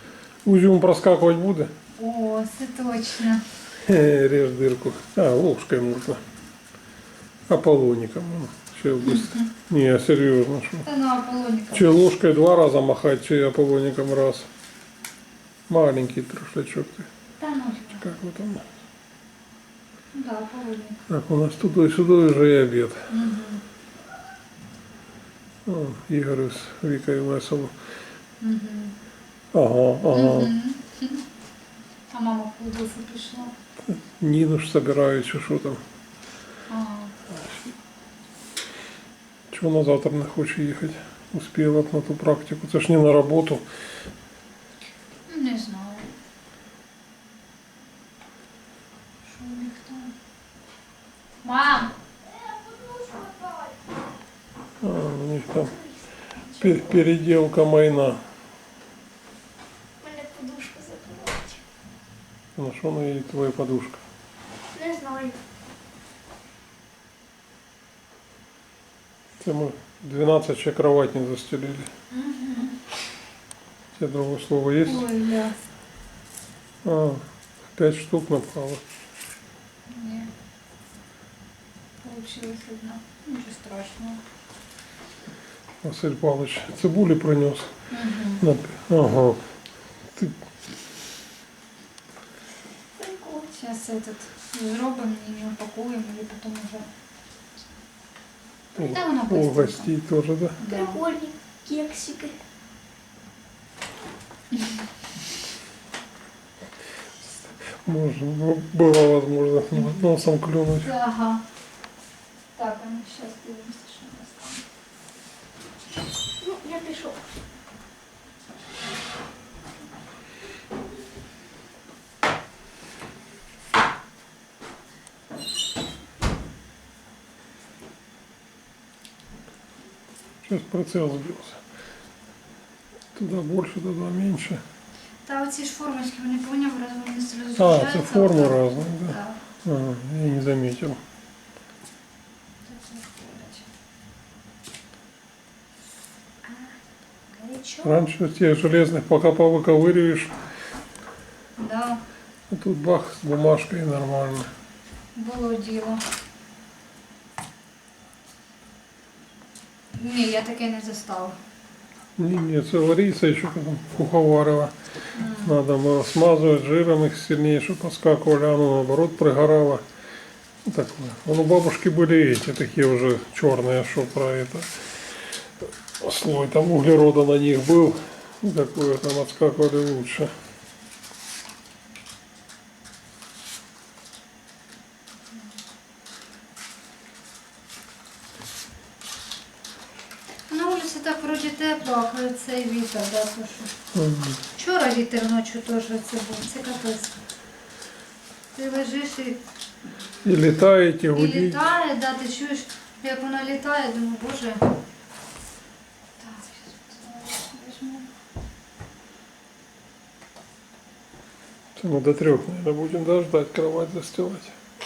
Узюм проскакивать буде? О, це точно. Режь дырку. А, ложкой можно. Аполлоником. Че быстро. Не, серьезно, что? Та ну Аполлоника. Че ложкой два раза махать, че аполлоником раз. Маленький трушлячок ты. Та ну, Как вот он? Да, Аполлоника. Так, у нас туда и сюда уже и обед. Угу. О, Игорь с Викой весело. Угу. Ага, ага. Мгм. А мама по душу пішла. Ніну ж собирають, чи що там. Ага. Чого вона завтра не хоче їхати? Успіла б на ту практику. Це ж не на роботу. Не знаю. Мам! А, у них там пе- переделка майна. Мене подушку закривають. На що на її твоя подушка? Не знаю. Це ми 12 ще кровать не застелили. Тебе другое слово есть? Ой, я. А, 5 штук напало. лишилась одна. Нічого страшного. Василь Павлович цибулі принес. Угу. Ага. Ти... Ну, Прикол. сейчас этот зробимо і упакуем или потом уже. Когда у нас будет? О, гостей тоже, да? Да. Прикольні кексики. Можно, было возможно носом клюнуть. Ага. Так, а сейчас дивимося, що. Ну, я пишу. Сейчас прицел сбился. Туда больше, туда меньше. Да, вот эти формочки, вони поняв, раз разные зрозуміли. А, это форми разные, да? Да. Ага, я не заметил. Раньше тех железных пока повыковыриваешь. Да. А тут бах с бумажкой нормально. Было діло. Не, я таке не застала. Не, не, це Лариса еще там куховарила. Надо было смазывать жиром их сильнее, чтобы поскакивали, а оно наоборот пригорало. Так, ну, у бабушки были эти такие уже черные, что про это слой там углерода на них был. И такое там отскакивали лучше. На вулиці так вроді тепло, а коли цей вітер, да, що. Мгм. Вчора вітер ночі теж це був, це капець. Ти лежиш і, И летаете, і літає, да, ти чуєш, як вона літає, думаю, боже. Так, щас візьму. Мы до трех, наверное, будем дождать, кровать застилать.